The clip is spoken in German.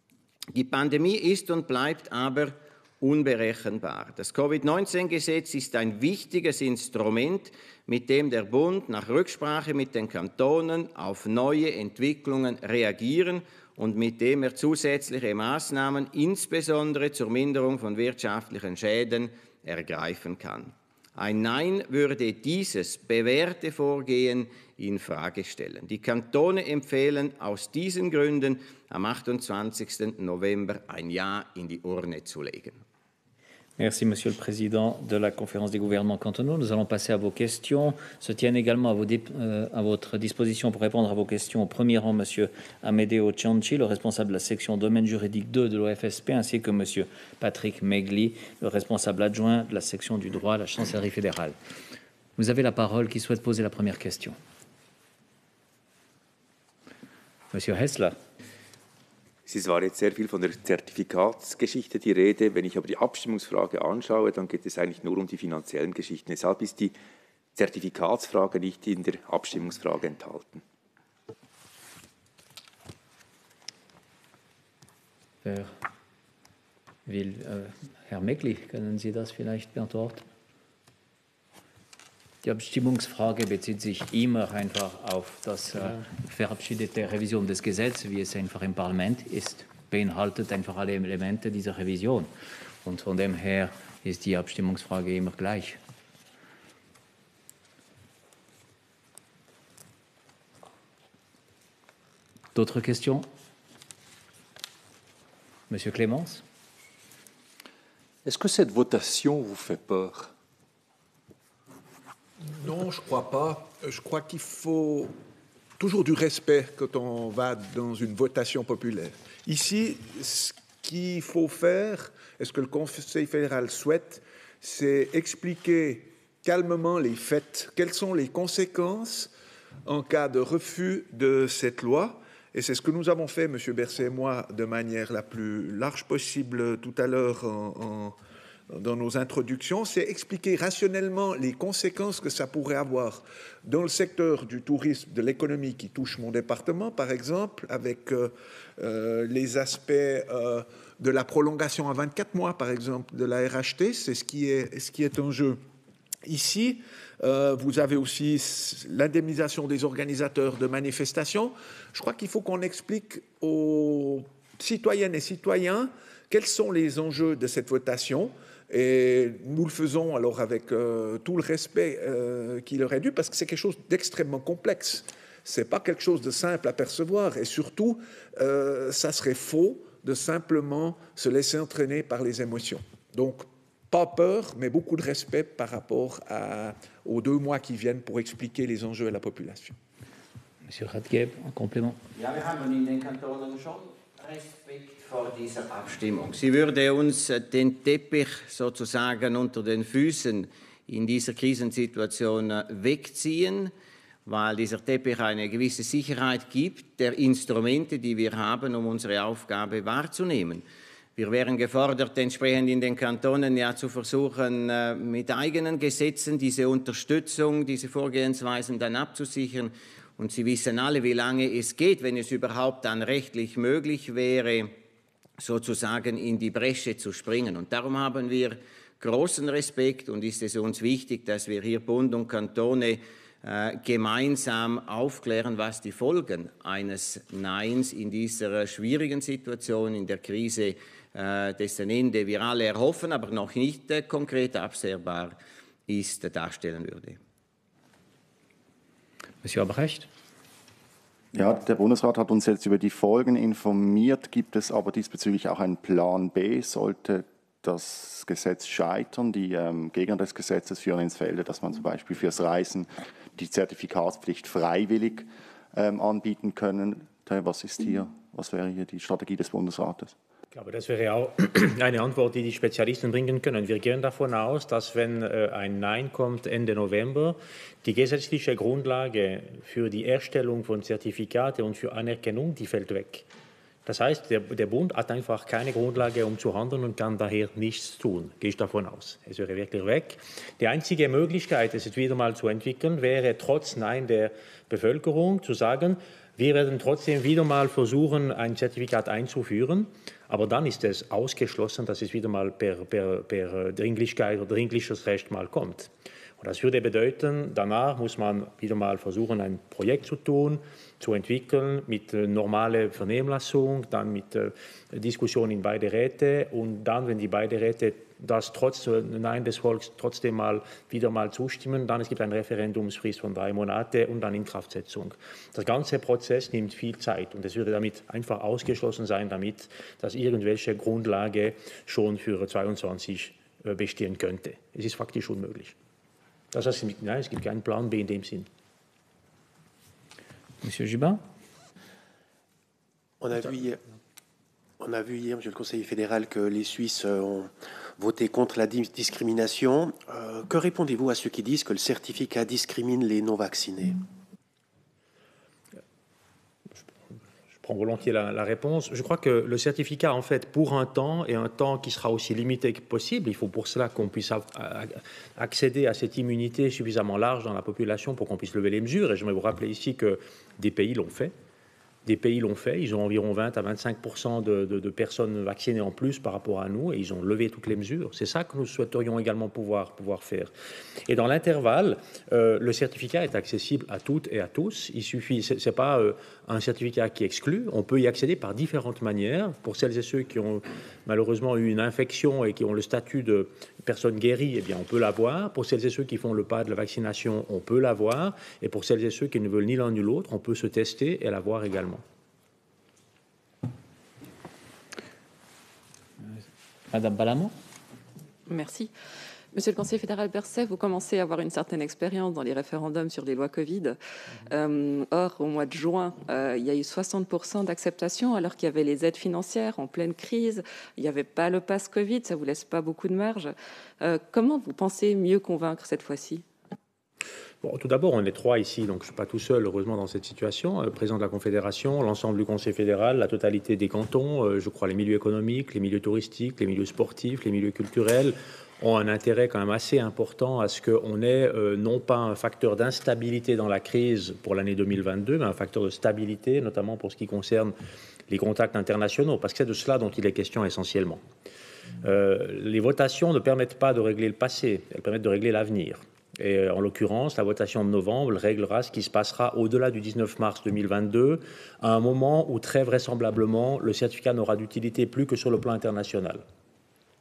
Die Pandemie ist und bleibt aber unberechenbar. Das Covid-19-Gesetz ist ein wichtiges Instrument, mit dem der Bund nach Rücksprache mit den Kantonen auf neue Entwicklungen reagieren und mit dem er zusätzliche Maßnahmen, insbesondere zur Minderung von wirtschaftlichen Schäden, ergreifen kann. Ein Nein würde dieses bewährte Vorgehen in Frage stellen. Die Kantone empfehlen aus diesen Gründen am 28. November ein Ja in die Urne zu legen. Merci, Monsieur le Président de la Conférence des gouvernements cantonaux. Nous allons passer à vos questions. Se tiennent également euh, à, votre disposition pour répondre à vos questions. Au premier rang, Monsieur Amedeo Cianci, le responsable de la section domaine juridique 2 de l'OFSP, ainsi que Monsieur Patrick Megli, le responsable adjoint de la section du droit à la chancellerie fédérale. Vous avez la parole. Qui souhaite poser la première question? Monsieur Hessler. Es war jetzt sehr viel von der Zertifikatsgeschichte die Rede. Wenn ich aber die Abstimmungsfrage anschaue, dann geht es eigentlich nur um die finanziellen Geschichten. Deshalb ist die Zertifikatsfrage nicht in der Abstimmungsfrage enthalten. Wer will, äh, Herr Meckli, können Sie das vielleicht beantworten? Die Abstimmungsfrage bezieht sich immer einfach auf das äh, verabschiedete Revision des Gesetzes, wie es einfach im Parlament ist, beinhaltet einfach alle Elemente dieser Revision. Und von dem her ist die Abstimmungsfrage immer gleich. D'autres questions Monsieur Clémence Est-ce que cette votation vous fait peur Non, je crois pas. Je crois qu'il faut toujours du respect quand on va dans une votation populaire. Ici, ce qu'il faut faire, et ce que le Conseil fédéral souhaite, c'est expliquer calmement les faits, quelles sont les conséquences en cas de refus de cette loi? Et c'est ce que nous avons fait, M. Berset et moi, de manière la plus large possible tout à l'heure en dans nos introductions, c'est expliquer rationnellement les conséquences que ça pourrait avoir dans le secteur du tourisme, de l'économie qui touche mon département, par exemple, avec euh, euh, les aspects euh, de la prolongation à 24 mois, par exemple, de la RHT, c'est ce, qui est, en jeu. Ici, vous avez aussi l'indemnisation des organisateurs de manifestations. Je crois qu'il faut qu'on explique aux citoyennes et citoyens quels sont les enjeux de cette votation, et nous le faisons alors avec euh, tout le respect euh, qu'il aurait dû, parce que c'est quelque chose d'extrêmement complexe. Ce n'est pas quelque chose de simple à percevoir. Et surtout, euh, ça serait faux de simplement se laisser entraîner par les émotions. Donc, pas peur, mais beaucoup de respect par rapport à, aux deux mois qui viennent pour expliquer les enjeux à la population. Monsieur Radgeb, en complément. Ja, wir haben in den Kantonen schon Respekt vor dieser Abstimmung. Sie würde uns den Teppich sozusagen unter den Füßen in dieser Krisensituation wegziehen, weil dieser Teppich eine gewisse Sicherheit gibt der Instrumente, die wir haben, um unsere Aufgabe wahrzunehmen. Wir wären gefordert, entsprechend in den Kantonen ja zu versuchen, mit eigenen Gesetzen diese Unterstützung, diese Vorgehensweisen dann abzusichern. Und Sie wissen alle, wie lange es geht, wenn es überhaupt dann rechtlich möglich wäre, sozusagen in die Bresche zu springen. Und darum haben wir großen Respekt und ist es uns wichtig, dass wir hier Bund und Kantone äh, gemeinsam aufklären, was die Folgen eines Neins in dieser schwierigen Situation, in der Krise, äh, dessen Ende wir alle erhoffen, aber noch nicht äh, konkret absehbar ist, darstellen würde. Monsieur Abrecht. Ja, der Bundesrat hat uns jetzt über die Folgen informiert. Gibt es aber diesbezüglich auch einen Plan B? Sollte das Gesetz scheitern? Die ähm, Gegner des Gesetzes führen ins Felde, dass man zum Beispiel fürs Reisen die Zertifikatspflicht freiwillig ähm, anbieten können. Was ist hier, was wäre hier die Strategie des Bundesrates? Ich glaube, das wäre auch eine Antwort, die die Spezialisten bringen können. Wir gehen davon aus, dass wenn äh, ein Nein kommt Ende November, die gesetzliche Grundlage für die Erstellung von Zertifikate und für Anerkennung, die fällt weg. Das heißt, der, der, Bund hat einfach keine Grundlage, um zu handeln und kann daher nichts tun. Gehe ich davon aus. Es wäre wirklich weg. Die einzige Möglichkeit, es wieder mal zu entwickeln, wäre trotz Nein der Bevölkerung zu sagen, wir werden trotzdem wieder mal versuchen, ein Zertifikat einzuführen. Aber dann ist es ausgeschlossen, dass es wieder mal per, per, per Dringlichkeit oder dringliches Recht mal kommt. Und das würde bedeuten, danach muss man wieder mal versuchen, ein Projekt zu tun, zu entwickeln mit äh, normaler Vernehmlassung, dann mit äh, Diskussion in beide Räte und dann, wenn die beiden Räte das trotz äh, Nein des Volks trotzdem mal wieder mal zustimmen, dann es gibt eine Referendumsfrist von drei Monaten und dann Inkraftsetzung. Das ganze Prozess nimmt viel Zeit und es würde damit einfach ausgeschlossen sein, damit dass irgendwelche Grundlage schon für 22 bestehen könnte. Es ist faktisch unmöglich. Das heißt, nein, es gibt keinen Plan B in dem Sinn. Monsieur Jubin On a vu hier. On a vu hier, Monsieur le Conseiller fédéral, que les Suisses ont voté contre la discrimination. Euh, que répondez-vous à ceux qui disent que le certificat discrimine les non-vaccinés? Prends volontiers la, réponse. Je crois que le certificat, en fait, pour un temps, et un temps qui sera aussi limité que possible, il faut pour cela qu'on puisse accéder à cette immunité suffisamment large dans la population pour qu'on puisse lever les mesures. Et je vais vous rappeler ici que des pays l'ont fait. Des pays l'ont fait, ils ont environ 20 à 25% de, personnes vaccinées en plus par rapport à nous et ils ont levé toutes les mesures. C'est ça que nous souhaiterions également pouvoir, pouvoir faire. Et dans l'intervalle, euh, le certificat est accessible à toutes et à tous. Il suffit, c'est, n'est pas euh, un certificat qui exclut, on peut y accéder par différentes manières. Pour celles et ceux qui ont malheureusement eu une infection et qui ont le statut de personne guérie, eh bien, on peut l'avoir. Pour celles et ceux qui font le pas de la vaccination, on peut l'avoir. Et pour celles et ceux qui ne veulent ni l'un ni l'autre, on peut se tester et l'avoir également. Madame Balamo Merci. Monsieur le conseiller fédéral Berset, vous commencez à avoir une certaine expérience dans les référendums sur les lois Covid. Euh, or, au mois de juin, euh, il y a eu 60% d'acceptation alors qu'il y avait les aides financières en pleine crise. Il n'y avait pas le pass Covid, ça vous laisse pas beaucoup de marge. Euh, comment vous pensez mieux convaincre cette fois-ci? Tout d'abord, on est trois ici, donc je ne suis pas tout seul, heureusement, dans cette situation. Le président de la Confédération, l'ensemble du Conseil fédéral, la totalité des cantons, je crois les milieux économiques, les milieux touristiques, les milieux sportifs, les milieux culturels ont un intérêt quand même assez important à ce qu'on ait euh, non pas un facteur d'instabilité dans la crise pour l'année 2022, mais un facteur de stabilité, notamment pour ce qui concerne les contacts internationaux, parce que c'est de cela dont il est question essentiellement. Euh, les votations ne permettent pas de régler le passé, elles permettent de régler l'avenir. Et euh, en l'occurrence, la votation de novembre réglera ce qui se passera au-delà du 19 mars 2022, à un moment où très vraisemblablement le certificat n'aura d'utilité plus que sur le plan international.